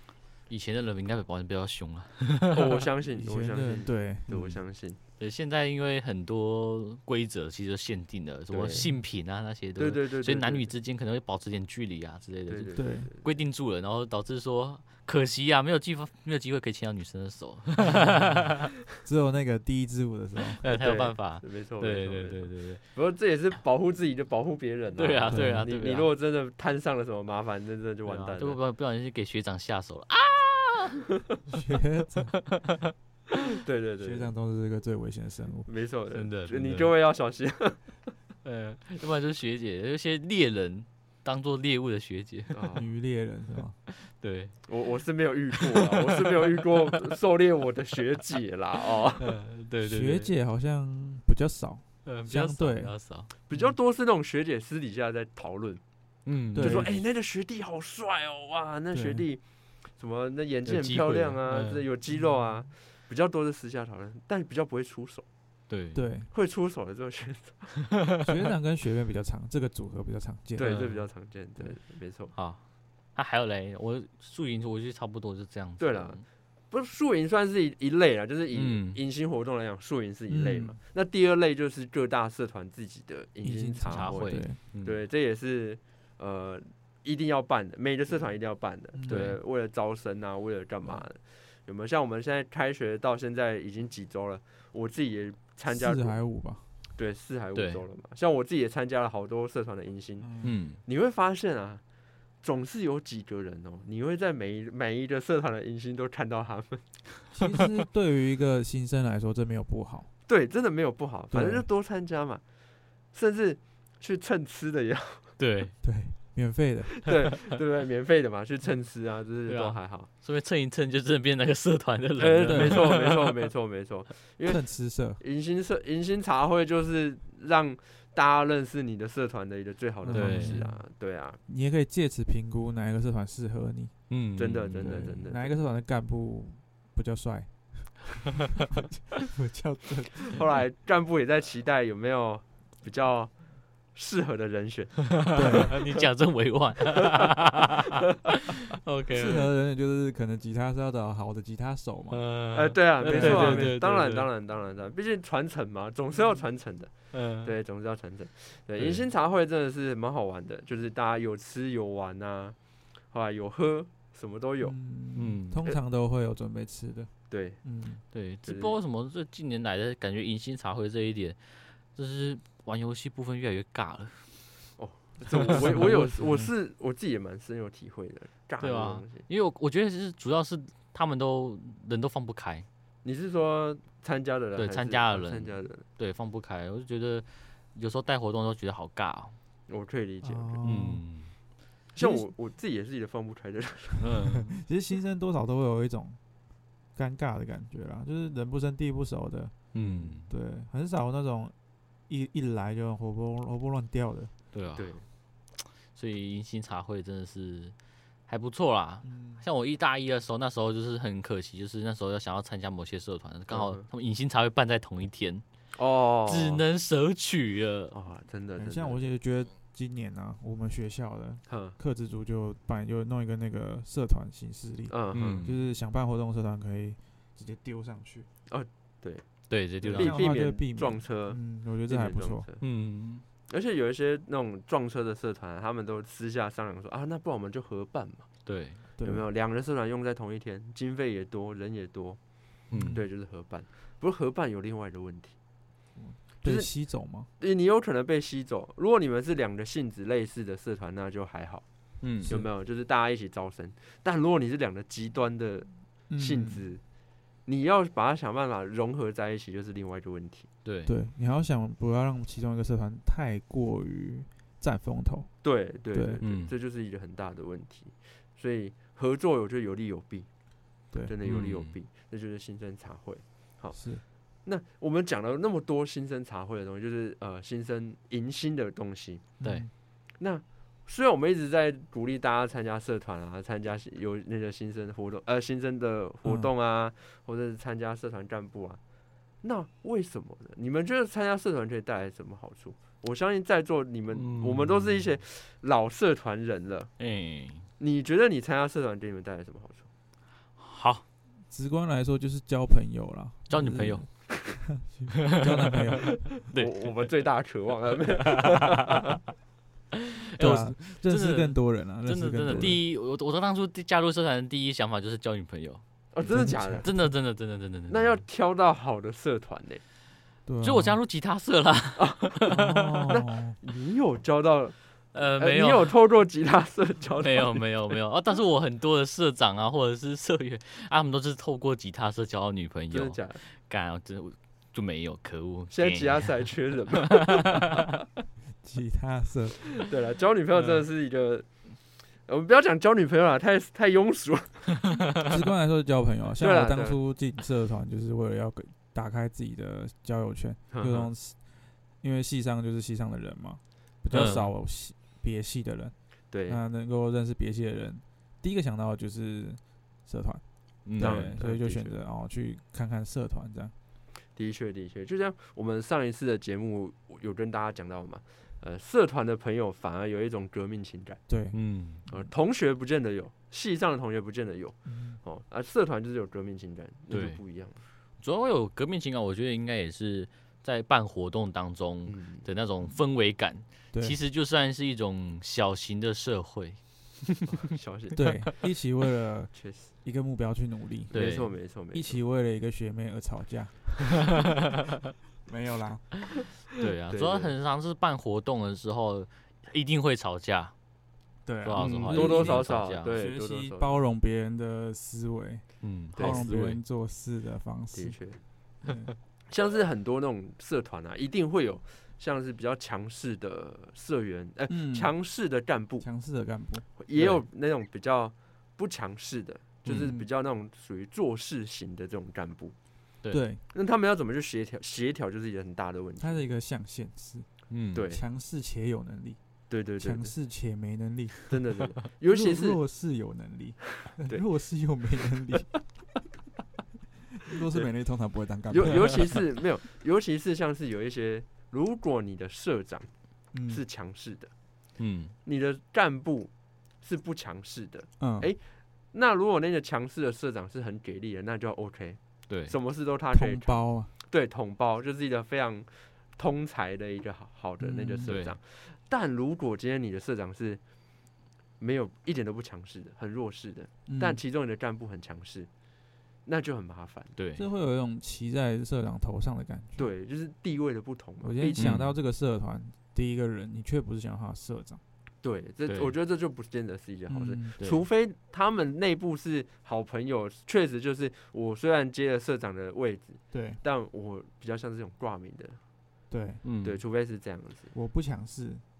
以前的人应该比保险比较凶啊，哦我相信以，我前相的信，对，对，我嗯相信，对，现在因为很多规则其实都限定了，什么对性品啊那些都，对对对，所以对男对女之间可能会保持点距离啊之类的，对就对对对，规定住了，然后导致说可惜啊，没有机会没有机会可以牵到女生的 手，只有那个第一支舞的时候，才有办法。对没错，没对错对没对错对对，不过这也是保护自己，就保护别人对啊对对啊，对你你啊如果真的摊上了什么麻烦，那真的就完蛋对啊就了。不不不小心给学长下手了啊！ 学长对对对，学长都是这个最危险的生物。没错真的就真你的就会要小心。嗯，要不然就是学姐，有一些猎人当做猎物的学姐，啊女猎人 是吗？对， 我我是没有遇过啦，我是没有遇 过狩猎我的学姐啦，哦，嗯，对对，学对，姐好像比较少，嗯，比较相少对比较少，比较多是那种学姐私底下在讨论，嗯，对就说对哎、那个学弟好帅哦，哇，那学对弟什么那眼睛有很机漂会亮啊啊，嗯这有肌肉啊，比较多是私下讨论，但比较不会出手。对对，会出手的这种选手，学长跟学员比较常，这个组合比较常见。对，嗯这比较常见，对，没错。好，那、还有嘞，我宿营我就差不多是这样子。对啦，不是宿营算是一一类啦，就是嗯以迎新活动来讲，宿营是一类嘛。那第二类就是各大社团自己的嗯迎迎新新茶茶会会，对，嗯，对，这也是呃一定要办的，每个社团一定要办的，嗯对对，为了招生啊，为了干嘛的？有没有像我们现在开学到现在已经几周了？我自己也参加四过，还五吧。对，四还五对周了嘛。像我自己也参加了好多社团的迎新，嗯，嗯，你会发现啊，总是有几个人哦，你会在每一每一个社团的迎新都看到他们。 其实对于一个新生来说，这没有不好。对，真的没有不好，反正对就多参加嘛，甚至去蹭吃的也好， 对，对，免费的，对对不对？免费的嘛，去蹭吃啊，就是对啊都还好。顺便蹭一蹭，就真的变那个社团的呃人了。没错，没错，没错，没错。因为蹭吃社。迎新社迎新茶会就是让大家认识你的社团的一个最好的方式嗯啊，对啊，你也可以借此评估哪一个社团适合你，嗯，真的真的对真的哪一个社团的干部比较帅， 比较正，后来干部也在期待有没有比较适合的人选，的。 你讲真委婉。OK， 适合的人就是可能吉他是要找好的吉他手嘛，嗯呃，，对 啊，对没错啊，对对没对当然对当然当然当然，毕竟传承嘛，总是要传承的，嗯，对，总是要传承。对，对迎新茶会真的是蛮好玩的，就是大家有吃有玩啊，后来有喝，什么都有，嗯，嗯，通常都会有准备吃的，对，嗯，对，这不对知道为什么这近年来的感觉迎新茶会这一点，就是玩游戏部分越来越尬了。这我我 我有什么我意思是我自己也蛮深有体会的，尬对这啊种东西。因为我我觉得是主要是他们都人都放不开，你是说参加的人对还是？参加的哦人参加的人，对，放不开。我就觉得有时候带活动都觉得好尬、哦。我可以理解。我可以哦嗯像其实我我自己也是一个放不开的人，嗯，其实新生多少都会有一种尴尬的感觉啦，就是人不生地不熟的， 嗯，对，很少有那种一一来就活蹦活蹦乱跳的，对啊，对，所以迎新茶会真的是还不错啦。嗯，像我一大一的时候，那时候就是很可惜，就是那时候要想要参加某些社团，刚好嗯哼他们迎新茶会办在同一天，哦，只能舍取了。哦，真的，哎真的像我，就觉得今年啊，我们学校的哼课职组就办又弄一个那个社团形式力，嗯嗯，就是想办活动社团可以直接丢上去，对，啊这就这让避样的避话就避免免撞车，嗯，我觉得避这还免不撞错，车。嗯，而且有一些那种撞车的社团，他们都私下商量说啊，那不然我们就合办嘛，对，对，有没有？两个社团用在同一天，经费也多，人也多，嗯，对，就是合办。不是合办有另外的问题，被就是吸走吗？你你有可能被吸走。如果你们是两个性质类似的社团，那就还好。嗯，有没有？就是大家一起招生。但如果你是两个极端的性嗯质，你要把它想办法融合在一起，就是另外一个问题。对，对你还要想不要让其中一个社团太过于占风头。对对对对，嗯这就是一个很大的问题。所以合作有就有利有弊，对真的哦有利有嗯弊，这就是新生茶会。好是，那我们讲了那么多新生茶会的东西，就是呃新生迎新的东西。对嗯那虽然我们一直在鼓励大家参加社团啊，参加新有那个新生活动，呃，新生的活嗯动啊，或者是参加社团干部啊，那为什么呢？你们觉得参加社团可以带来什么好处？我相信在座你们，我们都是一些老社团人了。哎，你觉得你参加社团给你们带来什么好处？好，直观来说就是交朋友啦，交女就朋友是， 交男朋友， 对我我们最大的渴望啊，没有对我啊，认识的更多人啊，认真识的更真多的，人。第一，我我当初加入社团的第一想法就是交女朋友，哦，真的假的？真的真的真的真的，真的那要挑到好的社团呢、对啊，嗯所以我加入吉他社啦，哦，你有交到？ 呃，呃没你有。有透过吉他社 交到？没有没有没有啊！但是我很多的社长啊，或者是社员 啊，他们都是透过吉他社交到女朋真的友。假的？干，我真的我就没有，可恶！现在哎吉他社还缺人吗？ 其他社，对了，交女朋友嗯真的是一个，呃我们不要讲交女朋友了，太太庸俗。 直观来说就交朋友啊。像对我啦当对初进社团就是为了要给打开自己的交友圈， 就从啊因为系上就是系上的人嘛，比较嗯少有系别系的人，对，那能够认识别系的人，第一个想到的就是社团。嗯当对然，所的以就确选择哦去看看社团这样。的确，的确，就像我们上一次的节目有跟大家讲到嘛，呃，社团的朋友反而有一种革命情感，对，嗯，呃，同学不见得有，系上的同学不见得有，嗯哦，而、社团就是有革命情感，那就对不一样了。主要会有革命情感，我觉得应该也是在办活动当中嗯，的那种氛围感，对，其实就算是一种小型的社 会，小心，对，一起为了确实，一个目标去努力，对没错，没错，没一错。起为了一个学妹而吵 架，没有啦，对啊，对主要对很常是办活动的时候一定会吵架，对多少啊，时候嗯还是多一多定少吵少架对，多学多习少少，包容别人的思维，嗯，对包容思别维人做事的方式的，确，嗯 像是很多那种社团啊，一定会有像是比较强势的社员，哎、嗯强势的干部，强势的干部，也有那种比较不强势的，就是嗯比较那种属于做事型的这种干部。对对，那他们要怎么去协调？协调就是一个很大的问题。他的一个象限是嗯，对强势且有能力，对对对，强对势且没能力，真的真的， 尤其弱是，弱势有能力 对弱势又没能 力，弱势没能力通常不会当干部尤，尤其是没有，尤其是像是有一些，如果你的社长嗯是强势的，嗯，你的干部是不强势的，嗯哎那如果那个强势的社长是很给力的，那就 OK，对，什么事都他可以同胞啊，对，统包就是一个非常通才的一个好好的那个嗯社对长。但如果今天你的社长是没有一点都不强势的，很弱势的，嗯但其中你的干部很强势，那就很麻烦。对，就会有一种骑在社长头上的感觉。，对，嗯就是地位的不同嘛。我今毕天竟想到这个社团第一个人，你却不是想要他的社长，对，这对我觉得这就不见得是一件好事。嗯对除非他们内部是好朋友，确实就是我虽然接了社长的位置，对但我比较像这种挂名的，对，嗯对，除非是这样子，我不强势，